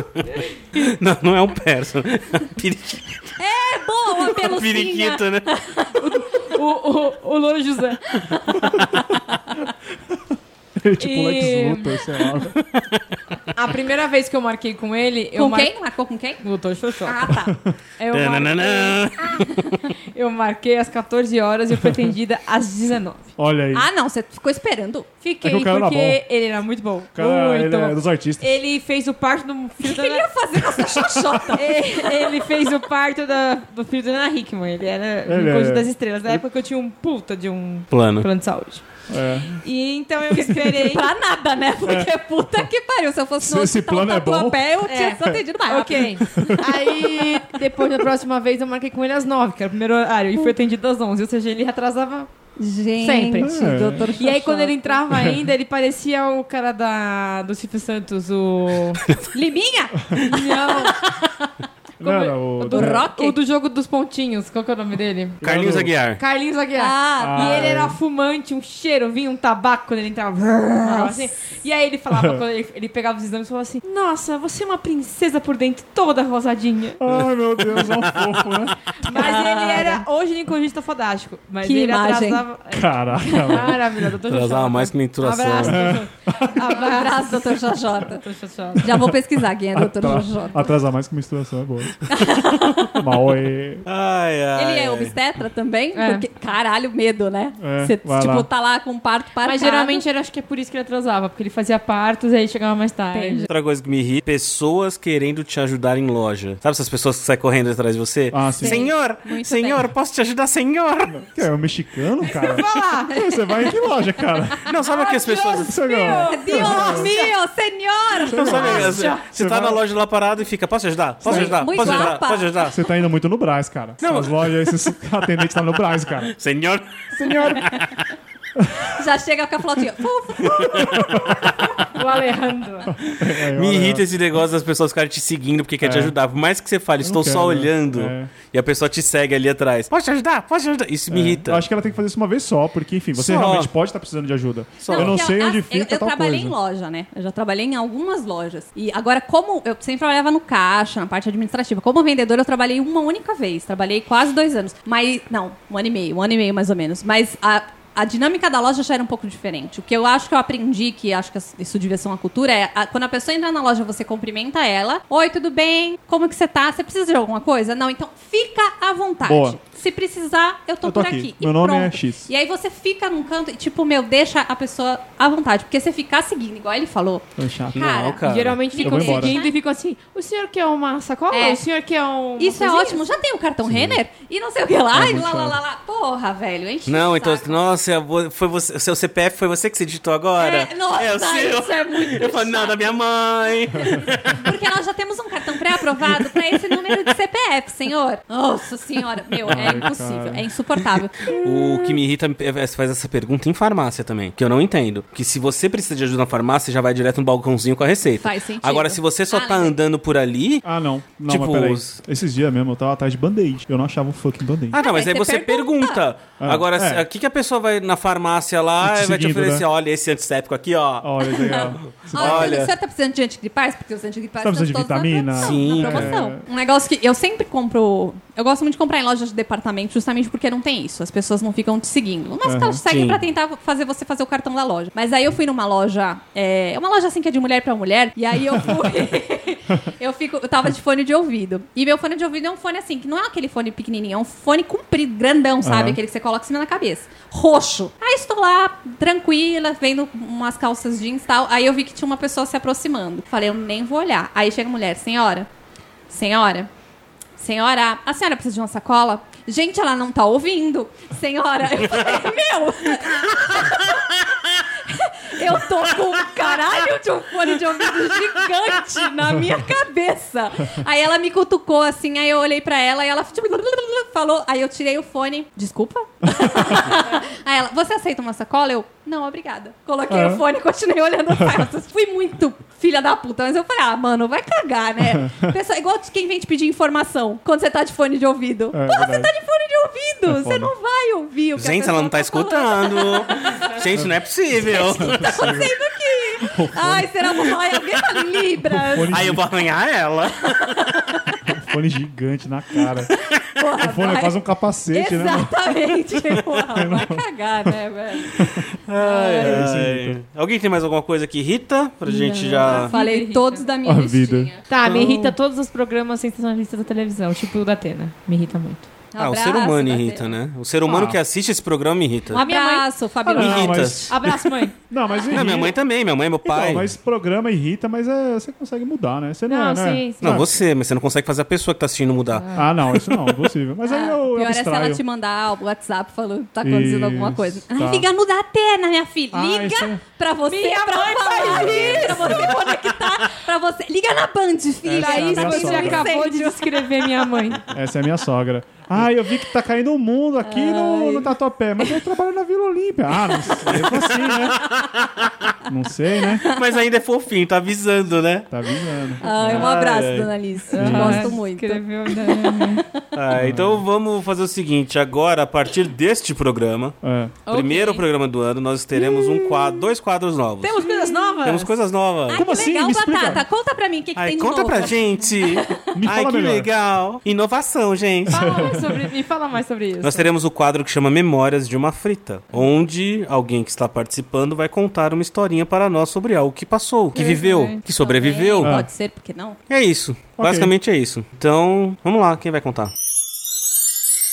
Não, não é um persa. Periquita, É boa, pelucinha. periquita, né? O, o, o Louro José. É. tipo Lex Luthor, sei lá. A primeira vez que eu marquei com ele, eu Com mar- quem? Marcou com quem? O Dr. Xoxota. Ah, tá. Eu marquei, Tananã. eu marquei às 14 horas e fui atendida às 19. Olha aí. Ah, não, você ficou esperando. Fiquei É que o cara era porque bom. ele era muito bom. Cara, muito ele é bom. é dos artistas. Ele fez o parto do filho O que da ele ia fazer com essa xoxota? ele, ele fez o parto da- do filho da Ana Hickman. Ele era Ele o Conjunto é. das Estrelas. Na época que eu tinha um puta de um Plano. plano de saúde. É. E então eu esperei. pra nada, né? Porque puta que pariu. Se eu fosse Se no esse plano é bom. pé, eu tinha É. só atendido mais. Ok. Aí, depois da próxima vez, eu marquei com ele às 9, que era o primeiro horário, e fui atendido às 11. Ou seja, ele atrasava. Gente, Sempre. É. doutor E aí, quando ele entra... entrava ainda, ele parecia o cara da, do Silvio Santos, o. Liminha? Não, Não era o. é? Do rock? o do jogo dos pontinhos. Qual que é o nome dele? Carlinhos Aguiar. Carlinhos Aguiar. Ah, Ah, E ele é. era fumante, um cheiro, vinha um tabaco quando ele entrava. assim. E aí ele falava, quando ele, ele pegava os exames e falava assim: Nossa, você é uma princesa por dentro, toda rosadinha. Ai, meu Deus, é um fofo, né? Mas ele era o ginecologista fodástico. Mas Que ele imagem. atrasava. Caraca, velho. Maravilha, doutor Atrasava Xoxota. mais que minturação. Abraço, doutor- Abraço, um abraço, doutor Xoxota. doutor Xoxota. Já vou pesquisar quem é doutor Atra- Xoxota. Atrasar mais que menstruação é boa. Mal é. Ai, ai. Ele é ai. obstetra também? É. Porque, caralho, medo, né? É, Você, vai tipo, lá. tá lá com o parto parado. Mas geralmente era, acho que é por isso que ele atrasava, porque ele fazia partos e aí chegava mais tarde. Entendi. Outra coisa que me irrita, pessoas querendo te ajudar em loja. Sabe essas pessoas que saem correndo atrás de você? Ah, sim. Senhor, Muito senhor, posso te ajudar, senhor? Que é um mexicano, cara? Você vai em que loja, cara? Não, sabe o que as pessoas... Você agora. Deus meu, senhor! Não, sabe, as- você tá vai- na loja lá parado e fica, posso te ajudar? Posso te ajudar? Muito Posso te ajudar? guapa. Posso te ajudar? Você tá indo muito no Brás, cara. Não. As lojas, esses atendentes tá no Brás, cara. Senhor, Já chega com a flautinha. Fu, fu, fu. O Alejandro. É, me olha, irrita esse negócio das pessoas ficarem te seguindo porque quer É. te ajudar. Por mais que você fale, estou quero, só né? olhando. É. E a pessoa te segue ali atrás. Posso te ajudar? Posso te ajudar? Isso me irrita. Eu acho que ela tem que fazer isso uma vez só, porque, enfim, você Só. realmente pode estar precisando de ajuda. Eu não porque sei é a- onde eu- fica Eu, tal trabalhei coisa. em loja, né? Eu já trabalhei em algumas lojas. E agora, como eu sempre trabalhava no caixa, na parte administrativa, como vendedora, eu trabalhei uma única vez. Trabalhei quase dois anos. Mas, não, um ano e meio, um ano e meio mais ou menos. Mas a. A dinâmica da loja já era um pouco diferente. O que eu acho que eu aprendi, que acho que isso devia ser uma cultura, é a- quando a pessoa entra na loja, você cumprimenta ela. Oi, tudo bem? Como que você tá? Você precisa de alguma coisa? Não, então fica à vontade. Boa. Se precisar, eu tô, Eu tô por aqui. aqui. E Meu nome é pronto. X. E aí você fica num canto e, tipo, meu, deixa a pessoa à vontade. Porque você ficar seguindo, igual ele falou. É chato. Cara, Não, cara. Geralmente Eu ficam vou embora. seguindo e ficam assim: o senhor quer uma sacola? É. O senhor quer um. Isso é ótimo, já tem o cartão Renner e não sei o que É lá, e lá, lá, lá, lá. Porra, velho, enche Não, o então, saco. nossa, vo- foi você, seu CPF foi você que se digitou agora? É, nossa, o seu. isso é muito Eu falo, não, da minha mãe. Porque nós já temos um cartão pré-aprovado pra esse número de CPF, senhor. Nossa senhora, meu, é impossível, cara. é insuportável. O que me irrita é você faz essa pergunta em farmácia também, que eu não entendo. Que se você precisa de ajuda na farmácia, você já vai direto no balcãozinho com a receita. Faz sentido. Agora, se você só Ah, tá não. andando por ali. Ah, não. Não, Tipo, mas peraí. os- Esses dias mesmo eu tava atrás de band-aid. Eu não achava o fucking band-aid. Ah, não, mas, mas é aí você você pergunta. Ah, Agora, é. o que, que a pessoa vai na farmácia lá E te e vai te seguindo, oferecer? né? Olha, esse antisséptico aqui, ó. Olha, esse aí, ó. Olha, Olha. você tá precisando de antigripais? Porque os antigripais Tá precisando estão de todos na vitamina? promoção, Sim, na promoção. cara. Um negócio que eu sempre compro... Eu gosto muito de comprar em lojas de departamento justamente porque não tem isso. As pessoas não ficam te seguindo. Mas elas seguem sim. pra tentar fazer você fazer o cartão da loja. Mas aí eu fui numa loja... É uma loja assim que é de mulher pra mulher. E aí eu fui... eu, fico, eu tava de fone de ouvido. E meu fone de ouvido é um fone assim, que não é aquele fone pequenininho. É um fone comprido, grandão, sabe? Aham. Aquele que você coloca em cima da cabeça. Roxo. Aí estou lá, tranquila, vendo umas calças jeans e tal. Aí eu vi que tinha uma pessoa se aproximando. Falei, eu nem vou olhar. Aí chega a mulher, senhora, senhora, senhora, a senhora precisa de uma sacola? Gente, ela não tá ouvindo. Senhora, eu falei, meu! Eu tô com um caralho de um fone de ouvido gigante na minha cabeça. Aí ela me cutucou assim, aí eu olhei pra ela e ela tipo, falou. Aí eu tirei o fone. Desculpa? aí ela, você aceita uma sacola? Eu, não, obrigada. Coloquei Ah. o fone e continuei olhando as calças. Fui muito filha da puta, mas eu falei, ah, mano, vai cagar, né? Pessoa, igual quem vem te pedir informação quando você tá de fone de ouvido. É, Porra, você verdade. tá de fone de ouvido, É você foda. não vai ouvir o que a Gente, ela pessoa não tá falando. escutando. Gente, não é possível. tá acontecendo aqui? Ai, será que vai alguém fala em Libras? Fone, Aí eu vou arranhar ela. fone gigante na cara. Porra, O fone é vai. quase um capacete, né? mano? Exatamente, porra, vai cagar, né, velho? ai. Ai. Alguém tem mais alguma coisa que irrita? Pra gente já. Falei todos da minha A vida. listinha. Tá, Então- me irrita todos os programas sensacionalistas da televisão, tipo o da Atena. Me irrita muito. Ah, o Abraço, ser humano Tatê. irrita, né? O ser Ah. humano que assiste esse programa irrita. Ah, A minha mãe- Abraço, Fabio. Não, irrita. mas- Abraço, mãe. Não, mas Não, minha irrita. mãe também, minha mãe, meu pai. Então, mas programa irrita, mas é, você consegue mudar, né? Você não, Não, é, né? sim, sim. Não, você, mas você não consegue fazer a pessoa que tá assistindo mudar. Ah, não, isso não, impossível. Mas aí eu, eu Pior é se ela abstraio. te mandar o WhatsApp falando que tá acontecendo Isso, alguma coisa. Ai, tá. liga no da Atena, minha filha. Ah, isso Liga é- pra você Minha pra mãe faz falar. Pra você conectar. Pra você. Liga na Band, filha. Essa é a Aí minha você sogra. Acabou de descrever minha mãe. Essa é a minha sogra. Ah, eu vi que tá caindo o mundo aqui no, no Tatuapé, mas eu trabalho na Vila Olímpia. Ah, não sei, eu assim, né? Não sei, né? Ah. Mas ainda é fofinho, tá avisando, né? Tá avisando. Ai, um abraço, dona Alice. Eu Gosto muito. Descreveu da minha mãe. Ah, então vamos fazer o seguinte: agora, a partir deste programa, É. primeiro programa do ano, nós teremos um quadro, dois quadros novos. Temos coisas novas? Temos coisas novas. Hum. Ai, Como Ah, que assim? legal, Me explica. Batata. Conta pra mim o que, que Ai, tem de conta novo. pra gente. Me Ai, fala que melhor. legal. Inovação, gente. Fala mais sobre- me fala mais sobre isso. Nós teremos o quadro que chama Memórias de uma Frita, onde alguém que está participando vai contar uma historinha para nós sobre algo que passou, que viveu, que sobreviveu. Ah. Também, Pode ser, porque não? É isso. Basicamente é isso. Então, vamos lá, quem vai contar?